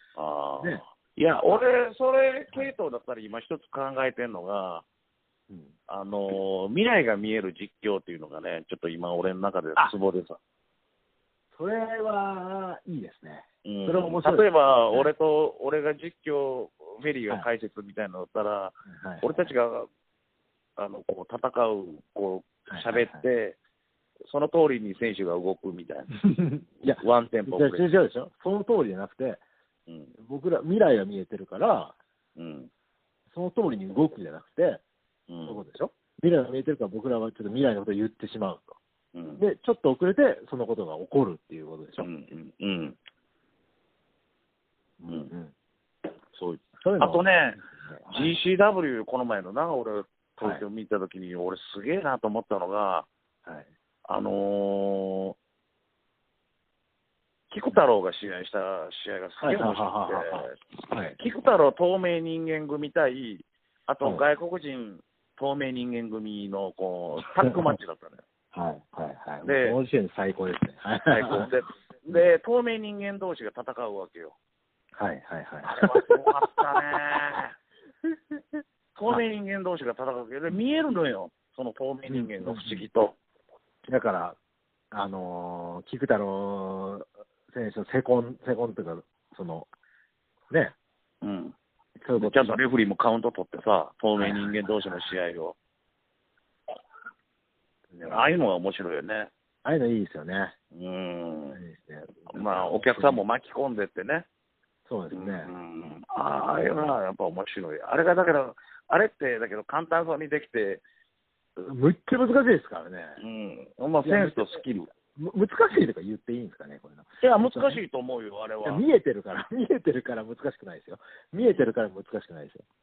あーねいや、俺、それ、系統だったら今一つ考えてるのが、うんあのー未来が見える実況っていうのがね、ちょっと今俺の中でツボでさ。それは、いいですね。うんそれ面白いですね例えば、俺と、俺が実況、フェリーが解説みたいなのだったら、はい俺たちが、あの、こう、戦う、こう、喋って、はいその通りに選手が動くみたいな。いや、ワンテンポじゃ遅れ違て。うでしょ、その通りじゃなくて、うん。僕ら、未来が見えてるから、うん。その通りに動くんじゃなくて、うそういうんこ。とでしょ、未来が見えてるから、僕らはちょっと未来のことを言ってしまううと、ん。で、ちょっと遅れて、そのことが起こるっていうことでしうょ、ん。うん。うん。うんんそうそういうのあとね、はい GCW、この前のな、俺、東京見たときに、俺、すげえなと思ったのが、はい、あのー、菊太郎が試合した試合がすげえ面はいはいはいは白はいくて、菊太郎透明人間組対、あとは外国人透明人間組のこうタッグマッチだったのよ。はい、はい、はい、でこの時点で最高ですね、はい最高でで、透明人間同士が戦うわけよ。はい、はい、はいあれはすごかったね。透明人間同士が戦うわけで、見えるのよ、その透明人間の不思議と。だから、あのー、菊太郎選手のセコン、セコンというか、その、ね、うん、そういうこちゃとんとレフェリーもカウント取ってさ、透明人間同士の試合を。ああいうのが面白いよね。ああいうのいいですよね。うんいいですね。まあ、お客さんも。巻き込んでってね、そうでうすんね。ああいうのはやっぱ面白い、あれがだから、あれってだけど簡単そうにできて、むっちゃ難しいですからね。うんまあ、センスとスキル、いむ難しいとか言っていいんですかね、これの。や、難しいと思うよ、あれいやは。見えてるから、 見えてるから難しくないですよ。見えてるから難しくないですよ。